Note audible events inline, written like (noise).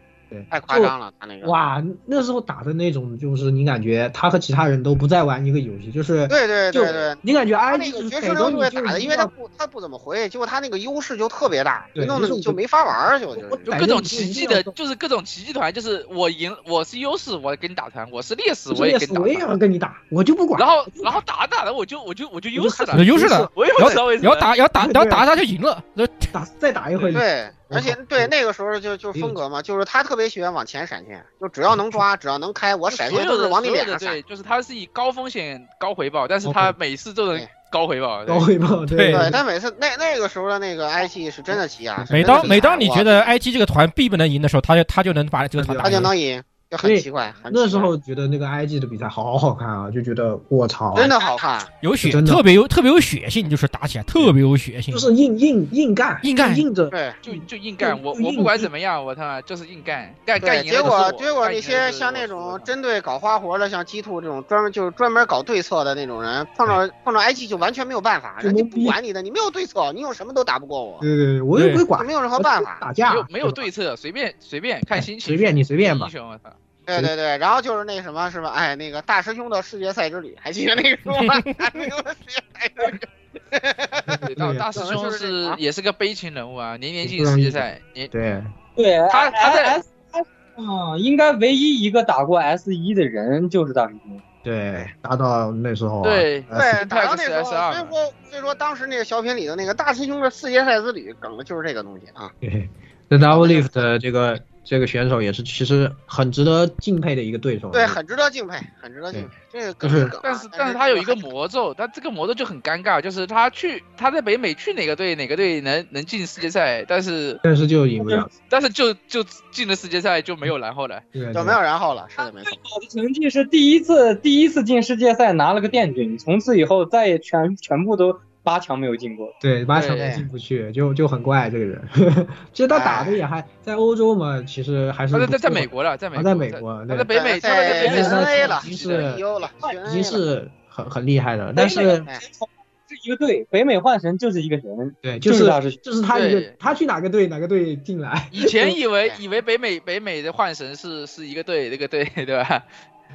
对，太夸张了，他那个。哇，那时候打的那种，就是你感觉他和其他人都不在玩一个游戏，就是对对对对就，你感觉他 I 那 G 就个是绝给石流特到你别就打的，是因为他不他不怎么回，结果他那个优势就特别大，对弄得就是你就没法玩儿，就就我是。就感各觉种哎你奇一迹定的要，动就是各种奇迹团，就是我赢，我是优势，我跟你打团；我是劣势，不是我也劣跟势你打我也团。要跟你打，我就不管。然后然后打着打着我就我就我就优势了有，优势的，我也不知道为什然么后。打，然后打，然后对打他就赢了，然后打再打一回，对，我而且靠对那个时候就就是风格嘛，就是他特别喜欢往前闪现，就只要能抓，只要能开，我就闪所现有都是的往你所有脸的上闪对，。就是他是以高风险高回报，但是他每次都能对高回报。对高回报，对对，但每次那那个时候的那个 IG 是真的奇啊！是每真的当奇每啊当你哇觉得 IT 这个团必不能赢的时候，他就他就能把这个团打他就赢。能赢，就很对奇怪。很那奇时怪候觉得那个 I G 的比赛好好看啊，就觉得我操，真的好看，有血，真的特别有特别有血性，就是打起来特别有血性，就是硬硬硬干，硬干就硬着。对。就就硬干，我就嗯硬我不管怎么样，我他妈就是硬干，干对，干赢了结就是我果结果干那赢了就是些像我那我种他妈针对搞花活的，像 G Two 这种专门就是专门搞对策的那种人，碰哎到碰到 IG 就完全没有办法，就人家懵不逼管你的，你没有对策，你用什么都打不过我，对对对，我又不会管就，没有任何办我法。打架没有没有啊吧哎对策，随便随便看心情，随便你随便吧英。 (laughs) 雄，我操！对对对，然后就是那什么是吧？哎，那个大师兄的世界赛之旅，还记得那个时候吗？大师兄的世 (laughs) 界啊赛之旅，对大大师兄就是这个是啊也是个悲情人物啊，年年进不容世易界赛，年对，对，哎他他在 S 啊，应该唯一一个打过 S 一的人就是大师兄。对，打到那时候、啊，对呃对，打到那时候，所 SR 以说所以说当时那个小品里的那个大师兄的世界赛之旅，梗的就是这个东西啊。对，The 哎 Double Lift 这个这个选手也是其实很值得敬佩的一个对手。对，很值得敬佩，很值得敬佩。这个梗嗯就是梗啊，但是但但是 (laughs) 他有一个很魔咒，但这个魔咒就很尴尬，就是他去他在北美去哪个队哪个队能能进世界赛，但是但是就赢不了，但是就就进了世界赛就没有然后了。对，就没有然后了，是的，没错。好的成绩是第一次第一次进世界赛拿了个殿军，从此以后再也全全部都八强没有进过。对，八强对进不去，就就很怪这个人。 (laughs) 其实他打的哎也还在欧洲嘛，其实还是啊他在不在在错美国了，在美啊国，在美国他对在北美，他在在北在美是 NA 在了，已经是是 EU 了，已经是很很厉害的，但北美是哎是一个队，北美幻神就是一个人，对，就就是是大师兄就是他一个对他去哪个队哪个队进来，以前以为对以为北美北美的幻神是是一个队那个队 (laughs) (laughs) 对吧？